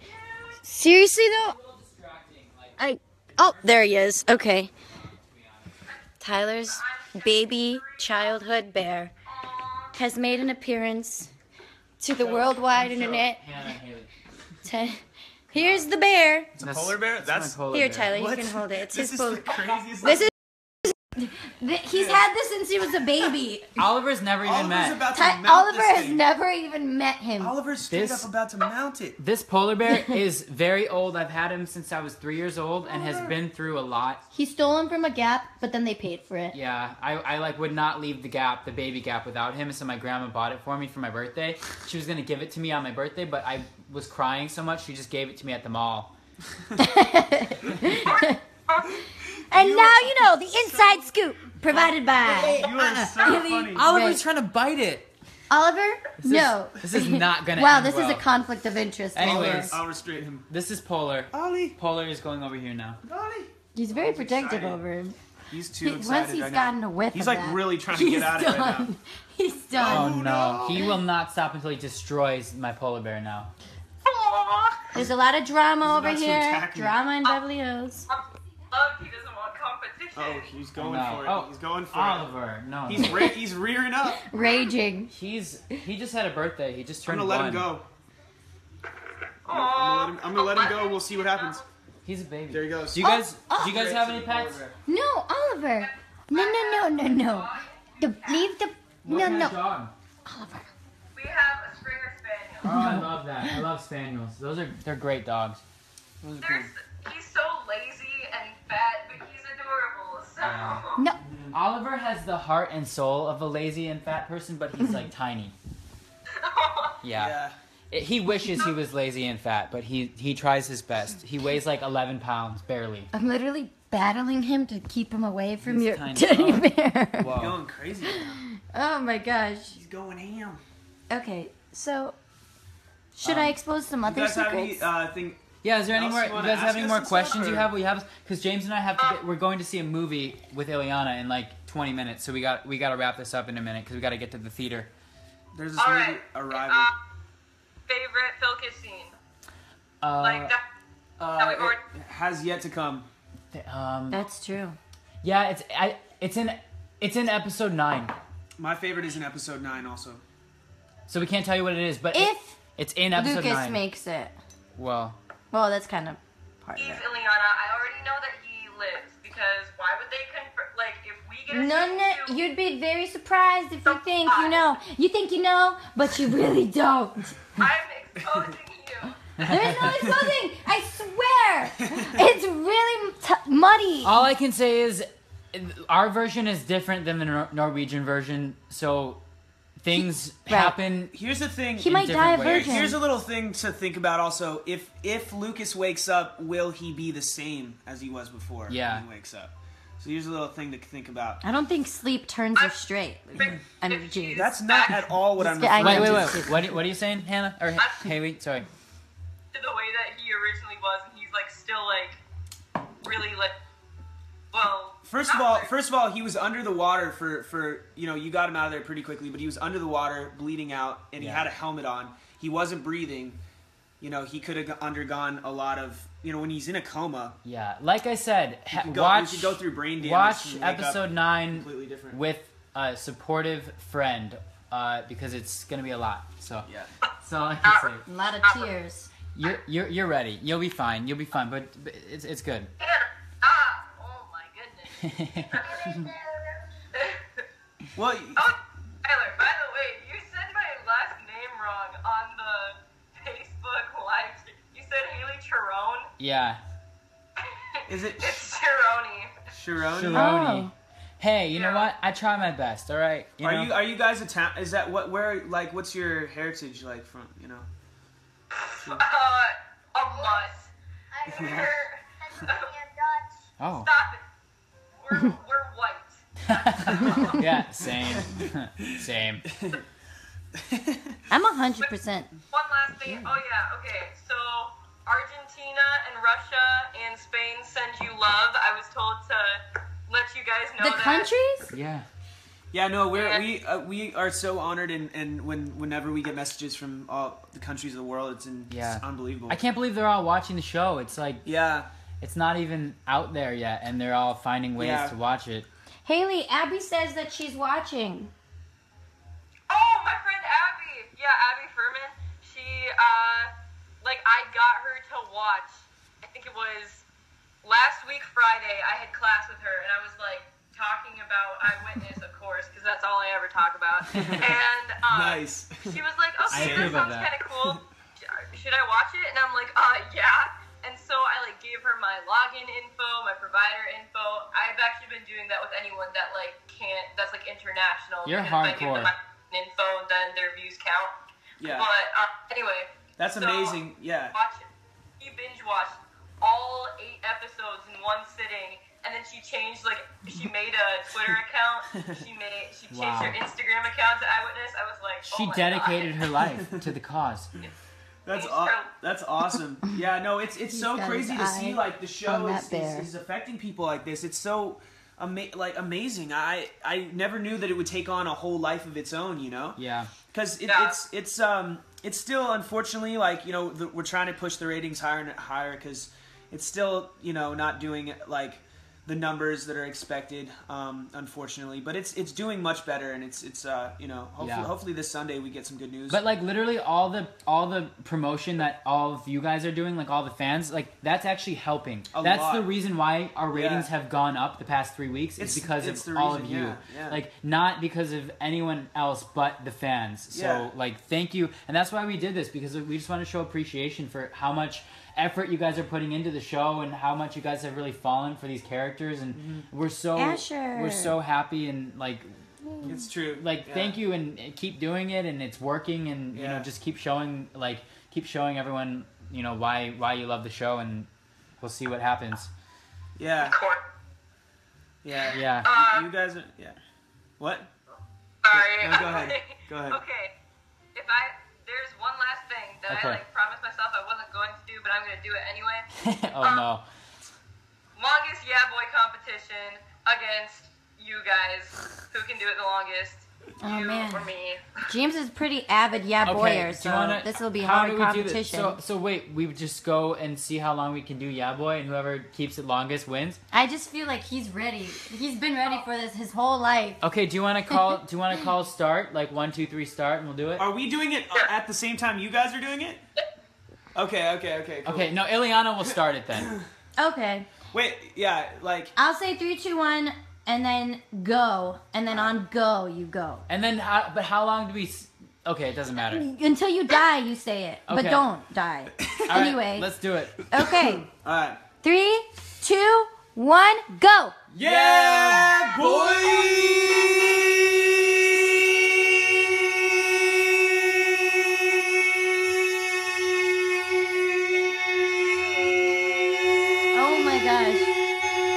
Seriously though, I. Oh, there he is. Okay. Tyler's baby childhood bear has made an appearance to the worldwide internet. Hannah Haley. T- Here's the bear. It's a polar bear. That's my polar Here, bear. Tyler, what? you can hold it. It's This his is polar. the craziest. This is. Th- He's had this since he was a baby. Oliver's never even Oliver's met. about to Ty- mount Oliver this has thing. never even met him. Oliver's straight This- up about to mount it. This polar bear is very old. I've had him since I was three years old and has been through a lot. He stole him from a Gap, but then they paid for it. Yeah, I, I like would not leave the gap, the baby gap, without him. So my grandma bought it for me for my birthday. She was gonna give it to me on my birthday, but I was crying so much she just gave it to me at the mall. And now you know the inside scoop provided by You are so funny. Oliver's Right. trying to bite it. Oliver. is- no, this is not gonna wow, end this is a conflict of interest. Anyways. I'll restrain him. This is Polar. Ollie. Polar is going over here now. Ollie. he's very protective excited. over him. He's He- too once excited. he's I know. gotten a whiff He's of like that, really trying to he's get at it right now. done. He's Oh done. no. no. He will not stop until he destroys my polar bear now. There's a lot of drama over about to here. attack me. Drama in Beverly Hills. I'm loved. He doesn't want competition. Oh, he's going No. for it. Oh, he's going for it. Oliver, no. He's re- he's rearing up. Raging. He's he just had a birthday. He just I'm turned gonna let one. him go. I'm gonna let him, I'm gonna let him go. We'll see what happens. He's a baby. There he goes. Do you guys Oh, do you guys oh. have any pets? No, Oliver. No, no, no, no, no. The, leave the. What No, kind no. of dog? Oliver. We have a Springer Spaniel. Oh, I love that. I love spaniels. Those are they're great dogs. Those are cool. There's, he's so lazy and fat, but he's adorable. So. Yeah. No. Oliver has the heart and soul of a lazy and fat person, but he's like tiny. Yeah. Yeah. It- he wishes he was lazy and fat, but he he tries his best. He weighs like 11 pounds, barely. I'm literally battling him to keep him away from He's your tiny. teddy Oh. bear. He's Whoa. going crazy now. Oh my gosh. He's going ham. Okay, so should Um, I expose some You other guys have secrets? any uh, thing? Yeah, is there any more? you You guys have any more and stuff, questions you have? We have because James and I have to. Get, we're going to see a movie with Iliana in like 20 minutes, so we got we got to wrap this up in a minute because we got to get to the theater. There's this All movie, right. Arrival. Uh, favorite Phil Kiss scene? Uh, like that. Uh, we've already- has yet to come. um, That's true. yeah, it's I, it's in it's in episode nine, My favorite is in episode nine. Also, so we can't tell you what it is, but it- If it's in episode Lucas nine. makes it, well, well, that's kind of part of He's it. Iliana. I already know that he lives because why would they confirm? Like, if we get a No, no, you'd be very surprised if you think you know. You think you know, but you really don't. I'm exposing you. There is no exposing. I swear. It's really t- muddy. All I can say is our version is different than the Nor- Norwegian version, so things Right. happen. Here's the thing. He might die a ways. virgin. Here's a little thing to think about also. If if Lucas wakes up, will he be the same as he was before Yeah. when he wakes up? So here's a little thing to think about. I don't think sleep turns you straight. I mean, geez. That's not at all what I'm Yeah, referring Wait, know. wait, to. wait. What, are- what are you saying, Hannah or Ha- Haley? Sorry. to the way that he originally was, and he's like still like really like well. First of all, first of all, he was under the water for for you know you got him out of there pretty quickly, but he was under the water, bleeding out, and he Yeah. had a helmet on. He wasn't breathing. You know, he could have undergone a lot of you know when he's in a coma. Yeah, like I said, ha- can go- you watch could go through brain damage Watch and wake up episode nine completely different. with a supportive friend uh, because it's gonna be a lot. So Yeah. that's all I can say. a lot of tears. You're you're you're ready. You'll be fine. You'll be fine. But, but it's it's good. ah, oh my goodness. Well, Oh, Tyler, by the way, you said my last name wrong on the Facebook live. You said Haley Cherone. yeah, is it It's Cherone. Sharoni? Sharoni. Oh. Hey, you know what? I try my best. All right. You Are know? you are you guys a town? Is that what where like what's your heritage like from you know? Uh, a must. I Yeah. heard Pennsylvania Dutch. oh. Stop it. We're, we're white. yeah. Same. Same. I'm a hundred percent. One last thing. Oh yeah, okay. So Argentina and Russia and Spain send you love. I was told to let you guys know The that. countries? Yeah. Yeah, no, we're Yeah. we uh, we are so honored, and, and when whenever we get messages from all the countries of the world, it's, in, Yeah. it's unbelievable. I can't believe they're all watching the show. It's like Yeah, it's not even out there yet, and they're all finding ways Yeah. to watch it. Haley, Abby says that she's watching. Oh, my friend Abby. Yeah, Abby Furman. She, uh, like, I got her to watch. I think it was last week Friday. I had class with her, and I was like talking about eyewitness, of course, because that's all I ever talk about. and um, nice. she was like, I "Okay, agree that sounds kind of cool. Should I watch it?" And I'm like, "Uh, yeah." So I like gave her my login info, my provider info. I've actually been doing that with anyone that like can't. That's like international. You're because If I give them my info, then their views count. Yeah, But uh, anyway, that's so- amazing. Yeah, watch it. He binge watched all eight episodes in one sitting, and then she changed like she made a Twitter account. She made she changed Wow. her Instagram account to Eyewitness. I was like, She oh my dedicated God. her life to the cause. That's Thanks, aw- that's awesome. Yeah, no, it's it's He's so crazy to see like the show is, is, is affecting people like this. It's so ama- like amazing. I I never knew that it would take on a whole life of its own. You know. Yeah. because it, Yeah. it's it's um it's still unfortunately like you know the, we're trying to push the ratings higher and higher because it's still you know not doing like the numbers that are expected um unfortunately but it's it's doing much better and it's it's uh you know hopefully Yeah. hopefully this sunday we get some good news But like literally all the all the promotion that all of you guys are doing, like all the fans, like that's actually helping. A that's lot. the reason why our ratings Yeah. have gone up the past three weeks. It's- is because it's of all reason, of you. yeah. Like not because of anyone else but the fans. So like thank you, and that's why we did this because we just want to show appreciation for how much effort you guys are putting into the show and how much you guys have really fallen for these characters and Mm-hmm. we're so Asher. we're so happy and like it's true like Yeah. thank you and keep doing it and it's working and you know just keep showing like keep showing everyone you know why why you love the show and we'll see what happens yeah Court. yeah yeah Uh, you guys are yeah what Sorry. No, go ahead. Go ahead. Okay. If I there's one last thing that Okay. I like promised myself I wasn't going to do, but I'm gonna do it anyway. oh um, no Longest Yeah Boy competition against you guys. Who can do it the longest? Oh, you man. or me? James is pretty avid yeah okay boyer, do so wanna, this will be how hard do we do competition. this? so so wait we just go and see how long we can do yeah boy and whoever keeps it longest wins I just feel like he's ready. He's been ready for this his whole life. okay do you want to call do you want to call start like one two three start and we'll do it are we doing it uh, at the same time you guys are doing it okay okay okay cool. okay no Iliana will start it then Okay. wait yeah like I'll say three, two, one, and then go. And then on go you go. and then how, but how long do we s- Okay, it doesn't matter. Until you die, you say it, but Okay. don't die. All right, anyway, let's do it. okay. All right. Three, two, one, go. Yeah, boy.